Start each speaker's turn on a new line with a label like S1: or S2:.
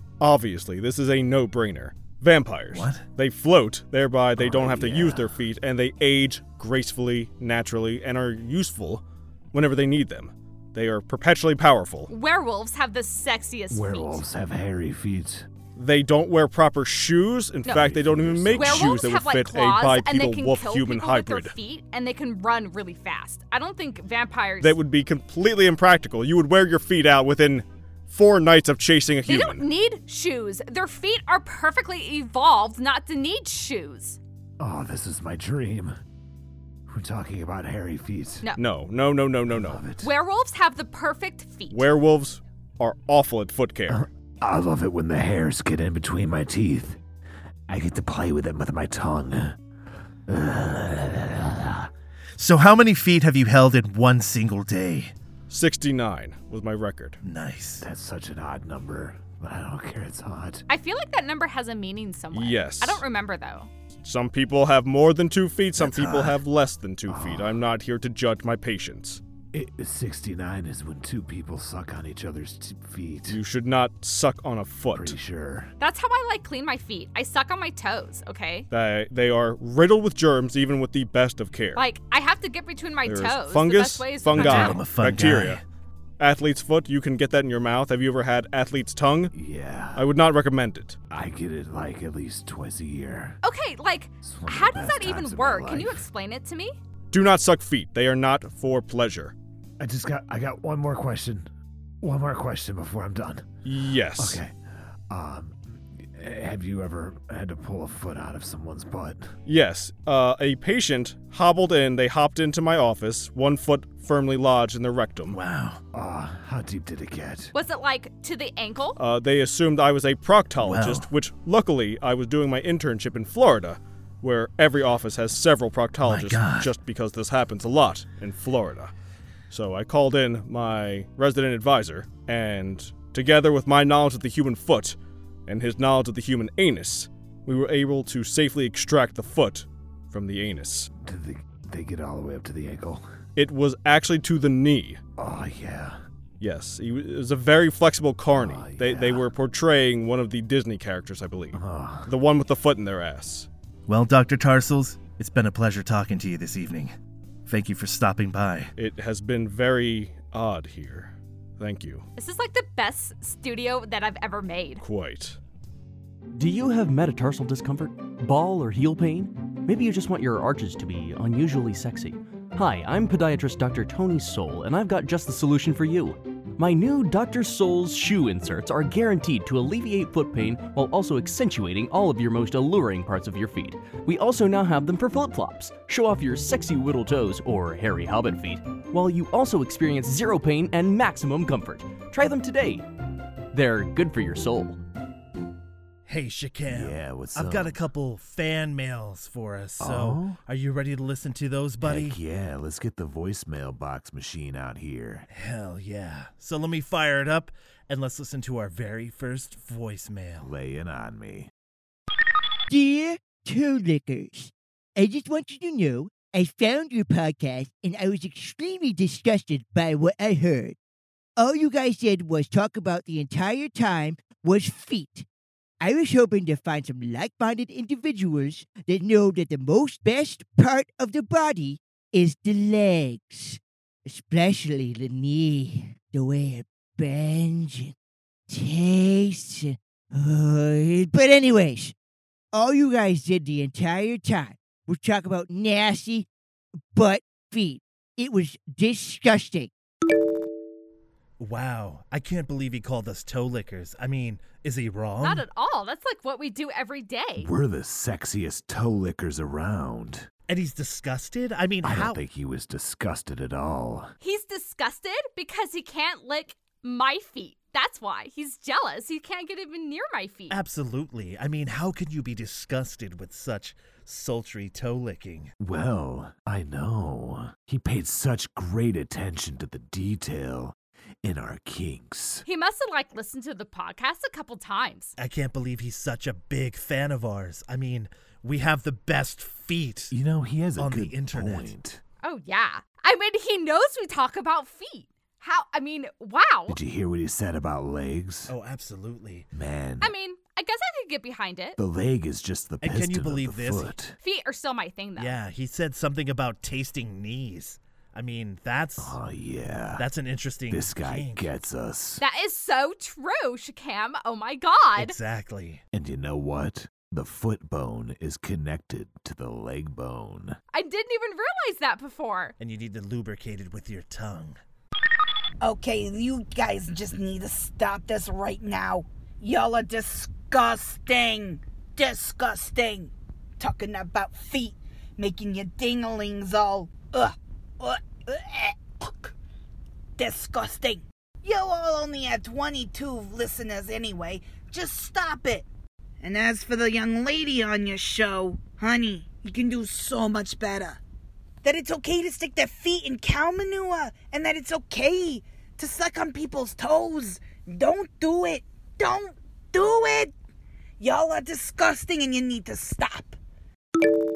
S1: Obviously, this is a no brainer. Vampires.
S2: What?
S1: They float, thereby they don't
S3: Oh,
S1: have to use
S3: yeah.
S1: their feet, and they age gracefully, naturally, and are useful whenever they need them. They are perpetually powerful.
S4: Werewolves have the sexiest feet.
S3: Werewolves have hairy feet.
S1: They don't wear proper shoes. In
S4: No.
S1: fact, they don't even make shoes
S4: Werewolves
S1: that would
S4: have like
S1: fit a
S4: claws and they
S1: bipedal
S4: can
S1: wolf
S4: kill
S1: human
S4: people with
S1: hybrid.
S4: their feet and they can run really fast. I don't think vampires
S1: that would be completely impractical. You would wear your feet out within four nights of chasing a
S4: They don't
S1: human.
S4: need shoes. Their feet are perfectly evolved not to need shoes.
S3: Oh, this is my dream. We're talking about hairy feet.
S4: No.
S1: No, no, no, no, no, no.
S3: Love it.
S4: Werewolves have the perfect feet.
S1: Werewolves are awful at foot care.
S3: I love it when the hairs get in between my teeth. I get to play with them with my tongue.
S2: So, how many feet have you held in one single day?
S1: 69 was my record.
S2: Nice.
S3: That's such an odd number, but I don't care. It's odd.
S4: I feel like that number has a meaning somewhere.
S1: Yes.
S4: I don't remember though.
S1: Some people have more than two feet, some
S2: That's
S1: people
S2: hot.
S1: have less than two feet. I'm not here to judge my patients.
S3: It, 69 is when two people suck on each other's t- feet.
S1: You should not suck on a foot.
S3: Pretty sure.
S4: That's how I like clean my feet. I suck on my toes, okay?
S1: They, they are riddled with germs, even with the best of care.
S4: Like I have to get between my
S1: There's
S4: toes. the
S1: fungus,
S4: best way is with my
S1: fungi,
S2: I'm
S4: mouth.
S2: a fun
S1: bacteria.
S2: guy.
S1: Athlete's foot, you can get that in your mouth. Have you ever had athlete's tongue?
S3: Yeah.
S1: I would not recommend it.
S3: I get it like at least twice a year.
S4: Okay, like
S3: It's one of the
S4: how does
S3: best
S4: that even
S3: times of my
S4: work? Can you
S3: life.
S4: explain it to me?
S1: Do not suck feet. They are not for pleasure.
S3: I just got I got one more question. One more question before I'm done.
S1: Yes.
S3: Okay. Um have you ever had to pull a foot out of someone's butt?
S1: Yes. Uh, a patient hobbled in. They hopped into my office, one foot firmly lodged in their rectum.
S2: Wow.
S3: Ah, how deep did it get?
S4: Was it like to the ankle?
S1: Uh, they assumed I was a proctologist,
S2: Wow.
S1: which luckily I was doing my internship in Florida, where every office has several proctologists
S2: God.
S1: just because this happens a lot in Florida. So I called in my resident advisor, and together with my knowledge of the human foot and his knowledge of the human anus, we were able to safely extract the foot from the anus.
S3: Did they, they get all the way up to the ankle?
S1: It was actually to the knee.
S3: Oh yeah.
S1: Yes, he was, it was a very flexible carny.
S3: Oh,
S1: They they
S3: yeah.
S1: were portraying one of the Disney characters, I believe.
S3: Oh,
S1: The one with the foot in their ass.
S2: Well, Dr. Tarsals, it's been a pleasure talking to you this evening. Thank you for stopping by.
S1: It has been very odd here. Thank you.
S4: This is like the best studio that I've ever made.
S1: Quite.
S5: Do you have metatarsal discomfort? Ball or heel pain? Maybe you just want your arches to be unusually sexy. Hi, I'm podiatrist Dr. Tony Soul, and I've got just the solution for you. My new Dr. Soul's shoe inserts are guaranteed to alleviate foot pain while also accentuating all of your most alluring parts of your feet. We also now have them for flip flops. Show off your sexy whittle toes or hairy hobbit feet, while you also experience zero pain and maximum comfort. Try them today. They're good for your soul.
S2: Hey, Shakam.
S3: Yeah, what's
S2: I've got a
S3: up?
S2: couple fan mails for us, so
S3: Oh?
S2: are you ready to listen to those, buddy?
S3: Heck yeah, let's get the voicemail box machine out here.
S2: Hell yeah. So let me fire it up and let's listen to our very first voicemail.
S3: Laying on me.
S6: Dear Toe Lickers, I just want you to know I found your podcast and I was extremely disgusted by what I heard. All you guys did was talk about the entire time was feet. I was hoping to find some like minded individuals that know that the most best part of the body is the legs, especially the knee, the way it bends and tastes. and- but, anyways, all you guys did the entire time was talk about nasty butt feet. It was disgusting.
S2: Wow, I can't believe he called us toe lickers. I mean, is he
S3: Um,
S2: wrong?
S4: Not at all. That's like what we do every day.
S3: We're the sexiest toe lickers around.
S2: and he's disgusted? I mean,
S3: I
S2: how?
S3: don't think he was disgusted at all.
S4: He's disgusted because he can't lick my feet. That's why. He's jealous. He can't get even near my feet.
S2: Absolutely. I mean, how can you be disgusted with such sultry toe licking?
S3: Well, I know. He paid such great attention to the detail in our kinks.
S4: He must have like listened to the podcast a couple times.
S2: I can't believe he's such a big fan of ours. I mean, we have the best feet.
S3: You know, he has a
S2: On the
S3: good
S2: internet.
S3: point.
S4: Oh yeah. I mean, he knows we talk about feet. How? I mean, wow.
S3: Did you hear what he said about legs?
S2: Oh, absolutely.
S3: Man,
S4: I mean, I guess I could get behind it.
S3: the leg is just the
S2: And
S3: piston
S2: can you believe
S3: of the
S2: this?
S3: foot.
S4: Feet are still my thing though.
S2: Yeah, he said something about tasting knees. I mean, that's
S3: Oh yeah,
S2: that's an interesting
S3: this guy
S2: kink.
S3: gets us.
S4: That is so true, Shakam. Oh my god.
S2: Exactly.
S3: And you know what? The foot bone is connected to the leg bone.
S4: I didn't even realize that before.
S2: And you need to lubricate it with your tongue.
S7: Okay, you guys just need to stop this right now. Y'all are disgusting. Disgusting. Talking about feet, making your dinglings all. uh, Ugh, ugh, ugh, eh, ugh. Disgusting. You all only have 22 listeners anyway. Just stop it. And as for the young lady on your show, honey, you can do so much better that it's okay to stick their feet in cow manure and that it's okay to suck on people's toes. Don't do it. Don't do it. Y'all are disgusting and you need to stop.